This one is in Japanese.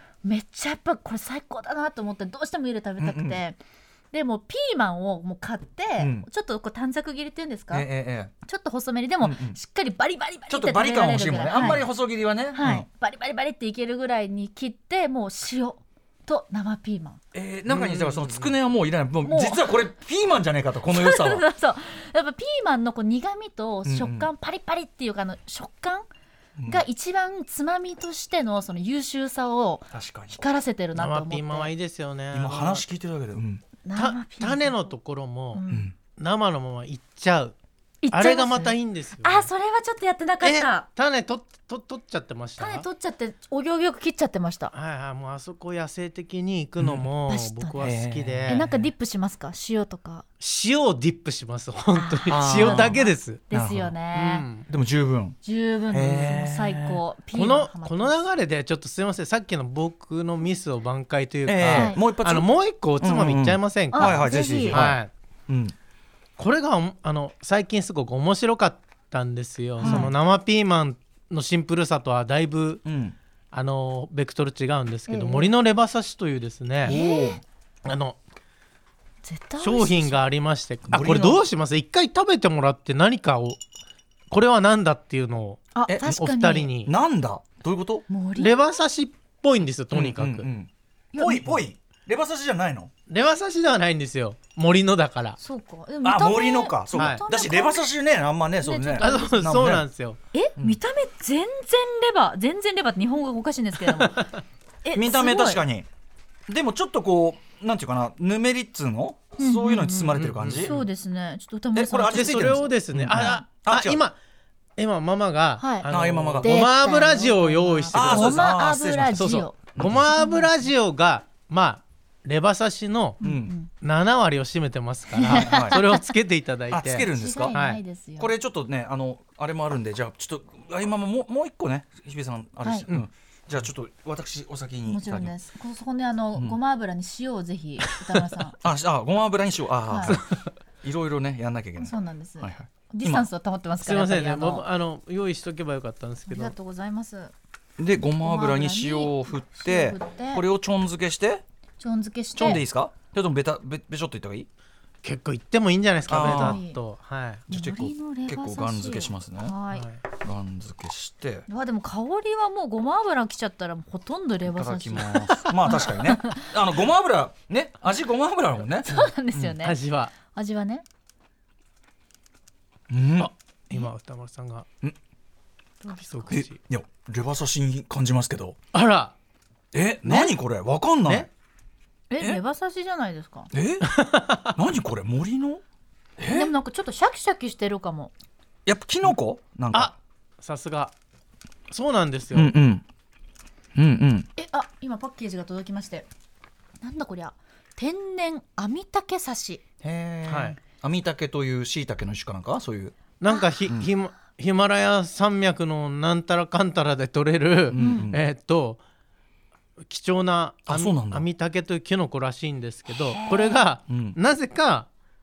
めっちゃやっぱこれ最高だなと思ってどうしても家で食べたくて、うんうんでもうピーマンをもう買って、うんちょっとこう短冊切りっていうんですえか、えええちょっと細めにでも、うんうんしっかりバリバリバリちょってっと食バべリら感れる欲しいぐもんらね、い、あんまりはい細切りはね、はいうんバリバリバリっていけるぐらいに切ってもう塩と生ピーマンえー中にだからそのつくねはもういらないもうもう実はこれピーマンじゃねえかとこの良さ そうはそうそうやっぱピーマンのこう苦味と食うん感、パリパリっていうかあの食感が一番つまみとしてのその優秀さを確かに光らせてるなと思生ってピーマンはいいですよね今話聞いてるだけで、うんた生ピーマン種のところも、ん生のままいっちゃういっちゃいあすねれがまたいいんですよ、あそれはちょっとやってなかっえた種取っ取取っちゃってました種取っちゃってお行儀よく切っちゃってましたはいはいもうあそこ野生的に行くのもバシッとね僕は好きで、えなんかディップしますか塩とか塩をディップします本当にあー塩だけです、ですようねん、でも十分十分へーですもう最高ピこーマンハのマってこの流れでちょっとすいませんさっきの僕のミスを挽回というか、ええはいもう一発あのもう一個おつまみいっちゃいませんか、あはいはいぜぜひぜひひはい、うんこれがおあの最近すごく面白かったんですよ、はいその生ピーマンのシンプルさとはだいぶうんあのベクトル違うんですけど、ええ森のレバ刺しというですおね、ーあの絶対美味商しい品がありましてあ森のこれどうします一回食べてもらって何かをこれは何だっていうのをあえ確おかに二人になんだどういうこと森レバ刺しっぽいんですよとにかく、うんうんうんぽいぽいレバ刺しじゃないのレバ刺しではないんですよ森のだからそうかあ森のかそうはいだしレバ刺しねあんまねそうねねあそうそうなんすですよえ、見た目全然レバー全然レバーって日本語がおかしいんですけれど もえ見た目確かににでもちょっとこうなんていうかなぬめりっつうのそういうのに包まれてる感じそうですねちょっと歌丸えさこんれで味付いそてれるんをでですね、うんあうんあああ違う今今ママが、はいのあ今ママがごま油塩を用意してあーそうごですあまー失礼しま油したそうそ塩うごま油塩がまあレバ刺しのうん7割を占めてますから、 はいそれをつけていただい てあつけるんです間違いかないですよ。これちょっとねあのあれもあるんでじゃあちょっとあ今ももうもう一個ね日比さんあれし、はうんじゃあちょっと私お先にもちろんですす。こそこであの、ごま油に塩をぜひ歌丸さん。あしあごま油にしよう あ、、はい ろいろねやんなきゃいけないそうなんです。はいはいディスタンスを保ってますすかいら。ませんやねっぱりあの僕あの用意しとけばよかったんですあけりどがとうございます。でごま油に塩を振ってごま油に塩を振ってこれをちょん漬けしてちょん漬けして。ちょんでいいですかそれともベタべべちょっといった方がいい結構いってもいいんじゃないですかあーベタっとはい、じゃあ結構海苔のレバ刺結構ガン漬けしますねはい。はいガン漬けしてうわでも香りはもうごま油来ちゃったらもうほとんどレいバただ刺きし。ますまあ確かにねあのごま油ね味ごま油だもんねそうなんですよね。味は味はね。うんあ今歌丸さんがうん一えい口やレバ刺しに感じますけどあらえ、何これわかんない、ねええレバ刺しじゃないですか。え何これ森のでもなんかちょっとシャキシャキしてるかも。やっぱキノコなんあかさすがそうなんですうよ、んうんうんうんえあ今パッケージが届きまして。なんだこりゃ。天然網竹刺し。へえ、はいアミタケというしいたけの一種かなんかそういうなんかひ、ひまヒマラヤ山脈のなんたらかんたらで取れる、んえーっと貴重なあそうなんだアミタケというキノコらしいんですけどこれが、うんなぜか